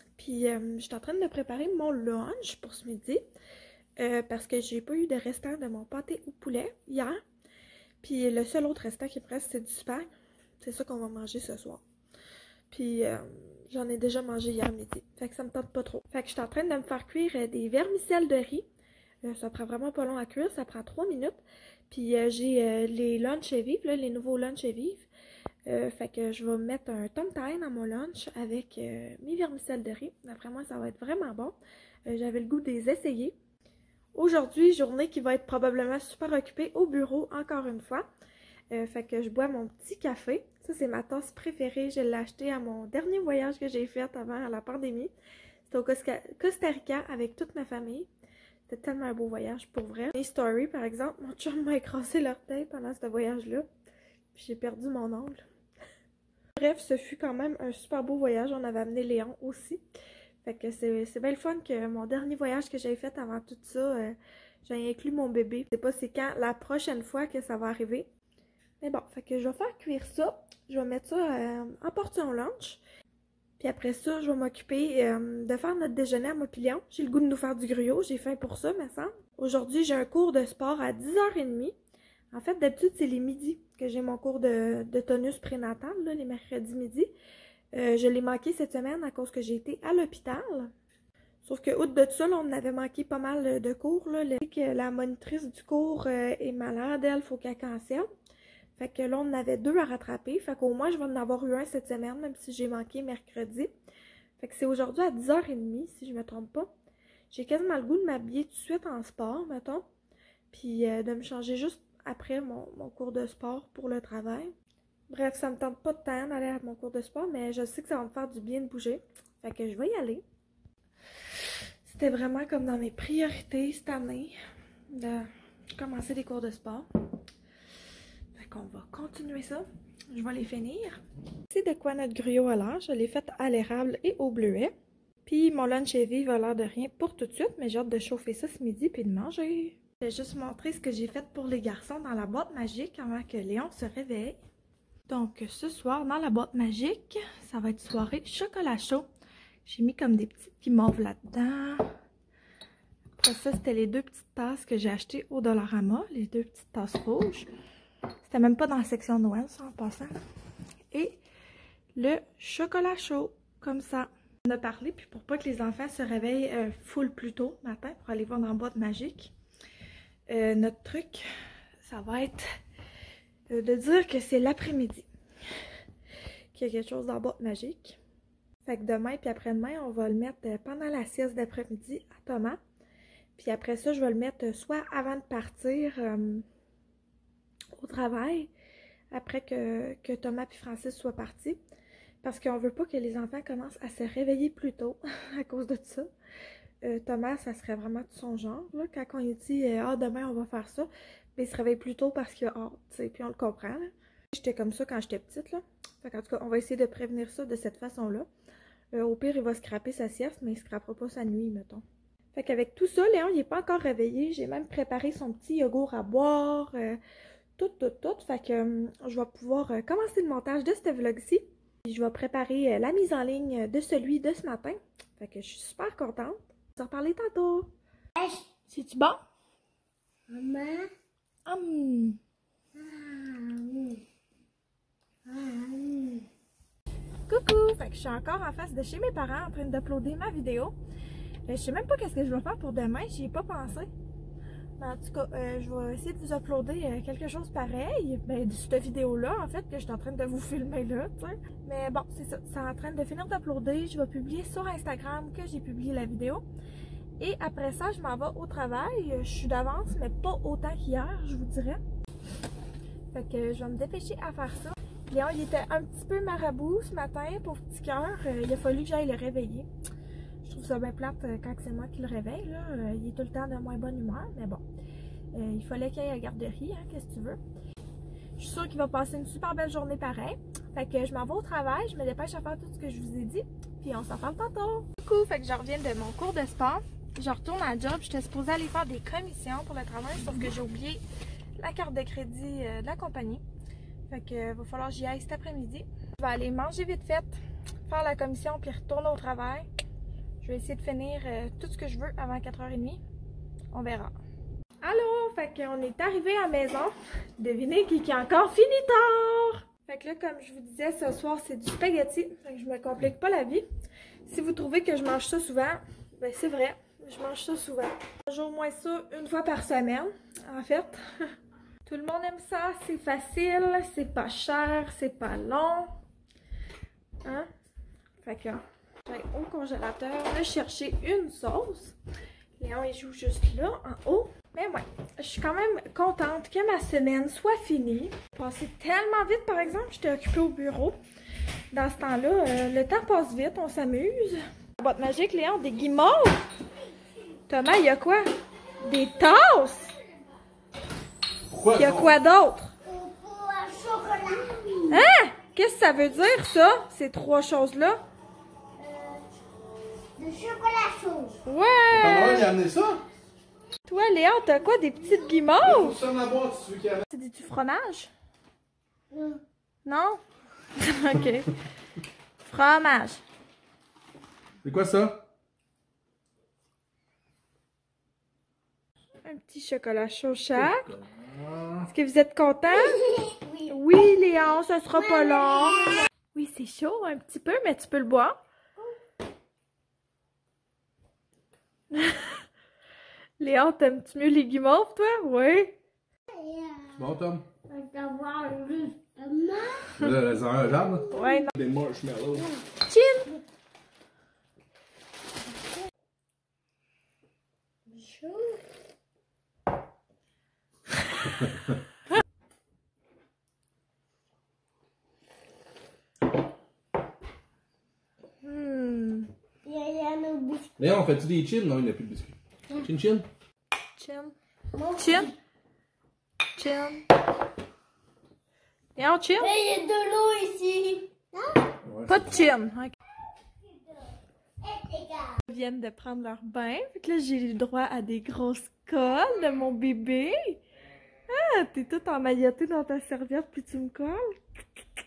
puis euh, je suis en train de préparer mon lunch pour ce midi. Euh, parce que j'ai pas eu de restant de mon pâté au poulet hier. Puis le seul autre restant qui me reste, c'est du spag. C'est ça qu'on va manger ce soir. Puis euh, j'en ai déjà mangé hier midi. Fait que ça me tente pas trop. Fait que je suis en train de me faire cuire euh, des vermicelles de riz. Euh, ça prend vraiment pas long à cuire, ça prend 3 minutes. Puis j'ai les lunch et vives, les nouveaux lunch et vives. fait que je vais mettre un tom time dans mon lunch avec mes vermicelles de riz. D'après moi, ça va être vraiment bon. J'avais le goût de les essayer. Aujourd'hui, journée qui va être probablement super occupée au bureau, encore une fois. fait que je bois mon petit café. Ça, c'est ma tasse préférée. Je l'ai achetée à mon dernier voyage que j'ai fait avant la pandémie. C'était au Costa Rica avec toute ma famille. C'était tellement un beau voyage pour vrai. Mes stories, par exemple, mon chum m'a écrasé l'orteil pendant ce voyage-là. Puis j'ai perdu mon ongle. Bref, ce fut quand même un super beau voyage. On avait amené Léon aussi. Fait que c'est bien le fun que mon dernier voyage que j'avais fait avant tout ça, euh, j'ai inclus mon bébé. Je sais pas c'est quand la prochaine fois que ça va arriver. Mais bon, fait que je vais faire cuire ça. Je vais mettre ça euh, en portion lunch. Puis après ça, je vais m'occuper euh, de faire notre déjeuner à Mopilion. J'ai le goût de nous faire du gruau. J'ai faim pour ça, me semble. Aujourd'hui, j'ai un cours de sport à 10h30. En fait, d'habitude, c'est les midis que j'ai mon cours de, tonus prénatal, les mercredis midi. Euh, je l'ai manqué cette semaine à cause que j'ai été à l'hôpital. Sauf que, outre de ça, on avait manqué pas mal de cours. Là. La monitrice du cours est malade, elle, faut qu'elle cancelle. Fait que là, on en avait deux à rattraper. Fait qu'au moins, je vais en avoir eu un cette semaine, même si j'ai manqué mercredi. Fait que c'est aujourd'hui à 10h30, si je me trompe pas. J'ai quasiment le goût de m'habiller tout de suite en sport, mettons. Puis euh, de me changer juste après mon, cours de sport pour le travail. Bref, ça me tente pas de temps d'aller à mon cours de sport, mais je sais que ça va me faire du bien de bouger. Fait que je vais y aller. C'était vraiment comme dans mes priorités cette année de commencer des cours de sport on va continuer ça. Je vais les finir. C'est de quoi notre gruau à l'âge. Je l'ai fait à l'érable et au bleuet. Puis mon lunch heavy va l'air de rien pour tout de suite, mais j'ai hâte de chauffer ça ce midi puis de manger. Je vais juste montrer ce que j'ai fait pour les garçons dans la boîte magique avant que Léon se réveille. Donc ce soir, dans la boîte magique, ça va être soirée chocolat chaud. J'ai mis comme des petites guimauves là-dedans. Après ça, c'était les deux petites tasses que j'ai achetées au Dollarama, les deux petites tasses rouges. C'était même pas dans la section Noël, ça, en passant. Et le chocolat chaud, comme ça. On a parlé, puis pour pas que les enfants se réveillent euh, full plus tôt matin pour aller voir dans la boîte magique, euh, notre truc, ça va être euh, de dire que c'est l'après-midi qu'il y a quelque chose dans la boîte magique. Fait que demain puis après-demain, on va le mettre pendant la sieste d'après-midi à Thomas. Puis après ça, je vais le mettre soit avant de partir travail après que, Thomas et Francis soient partis. Parce qu'on veut pas que les enfants commencent à se réveiller plus tôt à cause de ça. Euh, Thomas, ça serait vraiment de son genre. Là, quand on lui dit euh, Ah, demain on va faire ça, mais il se réveille plus tôt parce qu'il a hâte, puis on le comprend. J'étais comme ça quand j'étais petite. Là. en tout cas, on va essayer de prévenir ça de cette façon-là. Euh, au pire, il va scraper sa sieste, mais il ne scrapera pas sa nuit, mettons. Fait qu'avec tout ça, Léon, il n'est pas encore réveillé. J'ai même préparé son petit yogourt à boire tout, tout, tout. Fait que hum, je vais pouvoir euh, commencer le montage de ce vlog-ci. Je vais préparer euh, la mise en ligne de celui de ce matin. Fait que je suis super contente. On va en parler tantôt. C'est-tu bon? Maman. Hum. Coucou! Fait que je suis encore en face de chez mes parents en train d'uploader ma vidéo. Euh, je sais même pas qu'est-ce que je vais faire pour demain. J'y ai pas pensé. En tout cas, euh, je vais essayer de vous uploader euh, quelque chose pareil. Ben, de cette vidéo-là, en fait, que je suis en train de vous filmer là. Mais bon, c'est ça. C'est en train de finir d'uploader. Je vais publier sur Instagram que j'ai publié la vidéo. Et après ça, je m'en vais au travail. Je suis d'avance, mais pas autant qu'hier, je vous dirais. Fait que je vais me dépêcher à faire ça. Léon, il était un petit peu marabout ce matin, pour petit cœur. Euh, il a fallu que j'aille le réveiller ça bien plate euh, quand c'est moi qui le réveille. Là. Euh, il est tout le temps de moins bonne humeur, mais bon. Euh, il fallait qu'il aille à la garderie, hein, qu'est-ce que tu veux. Je suis sûre qu'il va passer une super belle journée pareil. Fait que je m'en vais au travail, je me dépêche à faire tout ce que je vous ai dit. Puis on s'en parle tantôt. Coucou, fait que je reviens de mon cours de sport. je retourne à la job. J'étais supposée aller faire des commissions pour le travail, sauf que j'ai oublié la carte de crédit de la compagnie. Fait que va falloir que j'y aille cet après-midi. Je vais aller manger vite fait, faire la commission, puis retourner au travail. Je vais essayer de finir euh, tout ce que je veux avant 4h30. On verra. Allô! Fait qu'on est arrivé à la maison. Devinez qui, a encore fini tard! Fait que là, comme je vous disais, ce soir, c'est du spaghetti. Fait que je me complique pas la vie. Si vous trouvez que je mange ça souvent, ben c'est vrai. Je mange ça souvent. Au moins ça une fois par semaine, en fait. Tout le monde aime ça, c'est facile, c'est pas cher, c'est pas long. Hein? Fait que j'ai au congélateur de chercher une sauce. Léon, il joue juste là, en haut. Mais ouais, je suis quand même contente que ma semaine soit finie. Passé tellement vite, par exemple, j'étais occupée au bureau. Dans ce temps-là, euh, le temps passe vite, on s'amuse. Boîte magique, Léon, des guimauves. Thomas, il y a quoi? Des tasses! Il y a quoi d'autre? Hein? Qu'est-ce que ça veut dire, ça? Ces trois choses-là? Le chocolat chaud. Ouais! Comment il a amené ça? Toi, Léon, t'as quoi? Des petites Faut guimauves? ça en avoir, tu veux qu'il y avait. C'est du fromage? Non. Non? ok. Fromage. C'est quoi ça? Un petit chocolat chaud chaque. Est-ce que vous êtes content? Oui. Oui, Léon, ça sera pas long. Oui, c'est chaud un petit peu, mais tu peux le boire. Léon, t'aimes-tu mieux les guimauves, toi? Oui. c'est bon, Tom? Là, les orangeades, là? Ouais, non. Des marshmallows. Chill. Chaud. Hmm. Il y a, il y a nos biscuits. Léon, fais-tu des chins? Non, il n'y a plus de biscuits. Chin chin? Chin. Chin. Chin. Léon, chin? Et il y a de l'eau ici. Ouais, Pas de chin. Ils viennent de prendre leur bain. Fait que là, j'ai le droit à des grosses colles de mon bébé. Ah, t'es toute emmaillottée dans ta serviette puis tu me colles.